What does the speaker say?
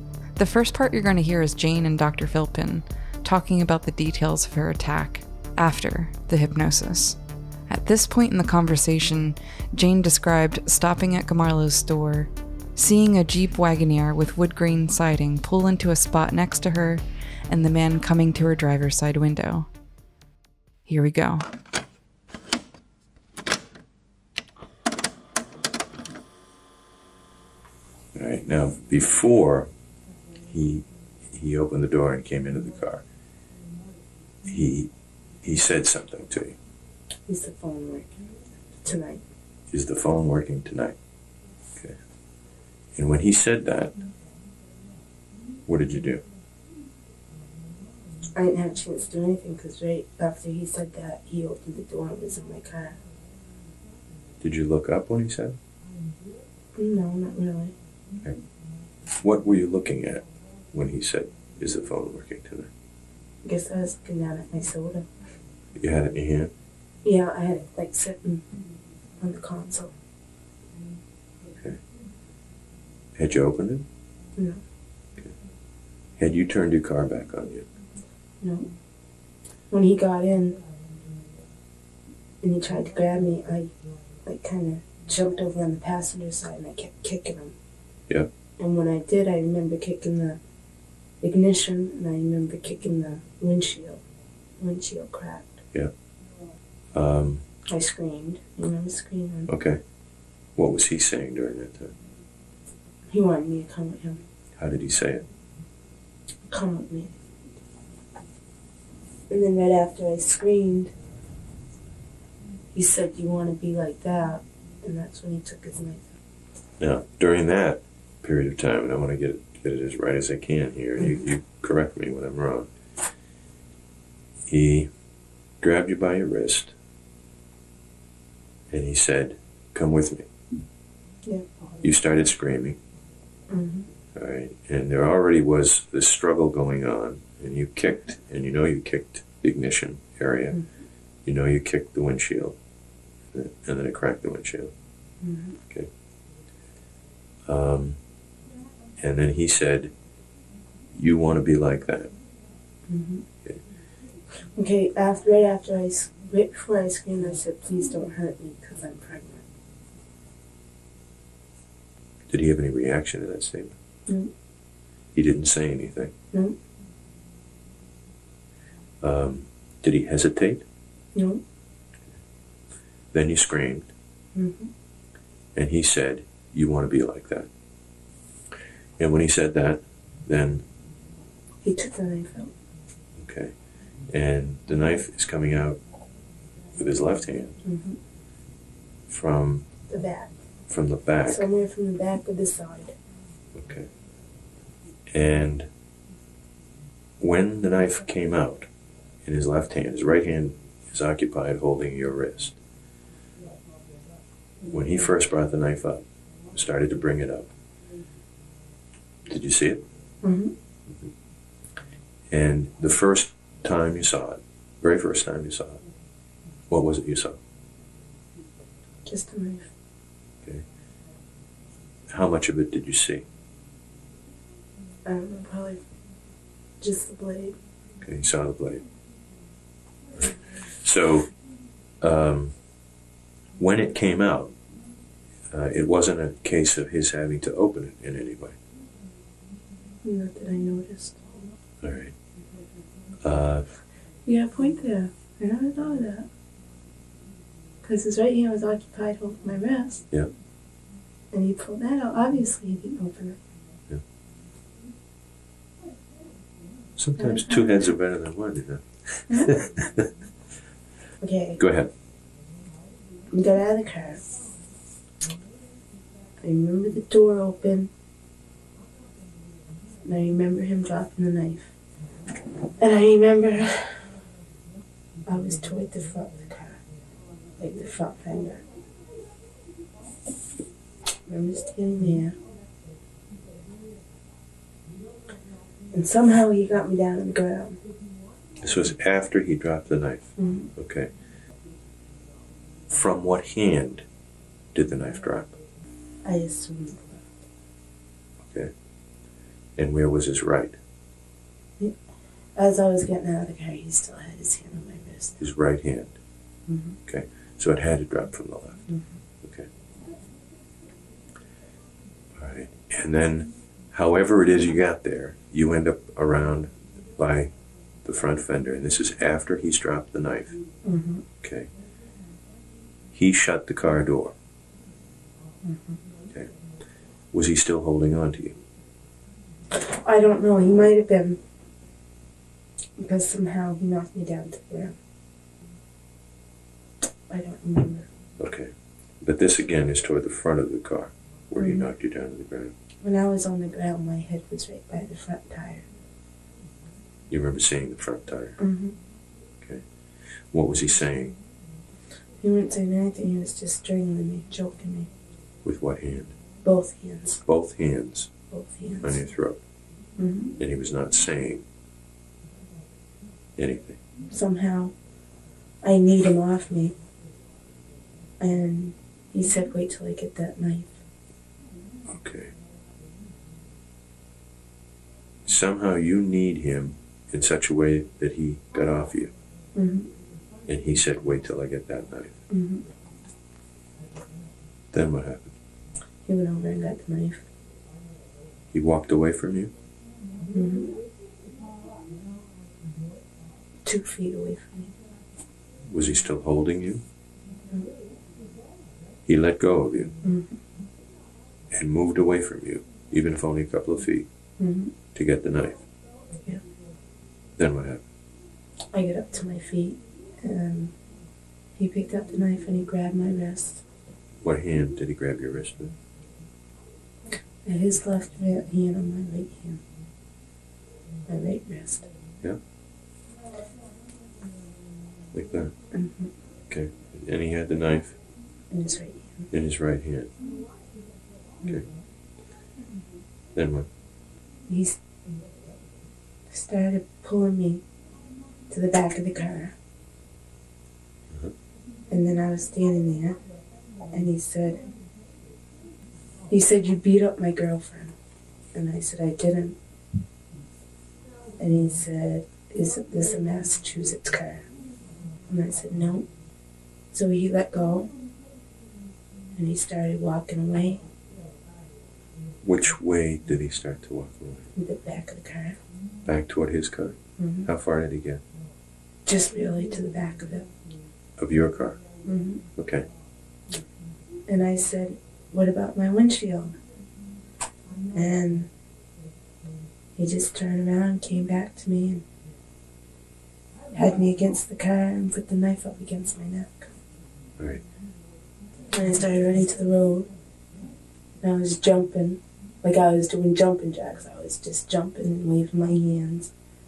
The first part you're going to hear is Jane and Dr. Philpin talking about the details of her attack after the hypnosis. At this point in the conversation, Jane described stopping at Gamarlo's store, seeing a Jeep Wagoneer with wood grain siding pull into a spot next to her, and the man coming to her driver's side window. Here we go. All right. Now, before he he opened the door and came into the car, he he said something to you. Is the phone working tonight? Is the phone working tonight? And when he said that, what did you do? I didn't have a chance to do anything because right after he said that, he opened the door and was in my car. Did you look up when he said? No, not really. Okay. What were you looking at when he said, "Is the phone working tonight"? I guess I was looking down at my soda. You had it in your hand. Yeah, I had it like sitting on the console. Had you opened it? No, Had you turned your car back on yet? no. When he got in and he tried to grab me, I like kind of jumped over on the passenger side and I kept kicking him. Yeah. And when I did, I remember kicking the ignition and I remember kicking the windshield. Windshield cracked. Um, I screamed. You remember screaming? okay. What was he saying during that time? He wanted me to come with him. How did he say it? Come with me. And then right after I screamed, he said, You want to be like that? And that's when he took his knife. Now, during that period of time, and I want to get it, get it as right as I can here, you, you correct me when I'm wrong. He grabbed you by your wrist and he said, Come with me. Yeah. You started screaming, hmm all right, and there already was this struggle going on, and you kicked, and you know you kicked the ignition area, Mhm. you know you kicked the windshield, and then it cracked the windshield. hmm Um, and then he said, You want to be like that. hmm Okay, after, right after I, right before I screamed, I said, Please don't hurt me because I'm pregnant. Did he have any reaction to that statement? No. He didn't say anything. No. Um, did he hesitate? No. Then he screamed, hmm and he said, You want to be like that. And when he said that, then, He took the knife out. okay. And the knife is coming out with his left hand hmm from The back. From the back. Somewhere from the back of the side. Okay. And when the knife came out in his left hand, his right hand is occupied holding your wrist. When he first brought the knife up, started to bring it up, did you see it? Mm-hmm. And the first time you saw it, very first time you saw it, what was it you saw? Just a knife. How much of it did you see? I don't know, probably just the blade. Okay, you saw the blade. So, um, when it came out, uh, it wasn't a case of his having to open it in any way. Not that I noticed. All right. Uh, You got a point there. I never thought of that. Because his right hand was occupied holding my wrist. Yeah. And he pulled that out. Obviously, he didn't open it. sometimes two heads are better than one, you know. Okay, Go ahead. we got out of the car. I remember the door open. And I remember him dropping the knife. And I remember I was toward the front of the car. Like the front fender. Remember standing there. And somehow he got me down on the ground. This was after he dropped the knife. Mhm. Okay. From what hand did the knife drop? I assumed. Okay. And where was his right? As I was getting out of the car, he still had his hand on my wrist. His right hand. Mhm. Okay. So it had to drop from the left. Mhm. Okay. All right. And then, however it is you got there, you end up around by the front fender, and this is after he's dropped the knife. Mm-hmm. Okay. He shut the car door. Mhm. Okay. Was he still holding on to you? I don't know. He might have been because somehow he knocked me down to the ground. I don't remember. Okay. But this again is toward the front of the car where he Mhm. knocked you down to the ground. When I was on the ground, my head was right by the front tire. You remember seeing the front tire. Mm-hmm. Okay. What was he saying? He wasn't saying anything. He was just strangling me, choking me. With what hand? Both hands. Both hands Both hands. on your throat. Mm-hmm. And he was not saying anything. Somehow, I need him off me. And he said, wait till I get that knife. Okay. Somehow you need him in such a way that he got off you. Mm-hmm. And he said, wait till I get that knife. Mm-hmm. Then what happened? He went over and got the knife. He walked away from you? Mm-hmm. Two feet away from me. Was he still holding you? He let go of you Mm-hmm. And moved away from you, even if only a couple of feet, Mm-hmm. to get the knife. Yeah. Then what happened? I get up to my feet, and he picked up the knife and he grabbed my wrist. What hand did he grab your wrist with? His left hand on my right hand. My right wrist. Yeah. Like that. Mm-hmm. Okay. And he had the knife And his right hand. in his right hand. Okay. Then what? He started pulling me to the back of the car. Uh-huh. And then I was standing there, and he said, he said, you beat up my girlfriend. And I said, I didn't. And he said, is this a Massachusetts car? And I said, no. So he let go, and he started walking away Which way did he start to walk away? the back of the car. Back toward his car? hmm How far did he get? Just really to the back of it. Of your car? hmm Okay. And I said, What about my windshield? And he just turned around, came back to me, and had me against the car and put the knife up against my neck. All right. And I started running to the road. And I was jumping, like I was doing jumping jacks. I was just jumping and waving my hands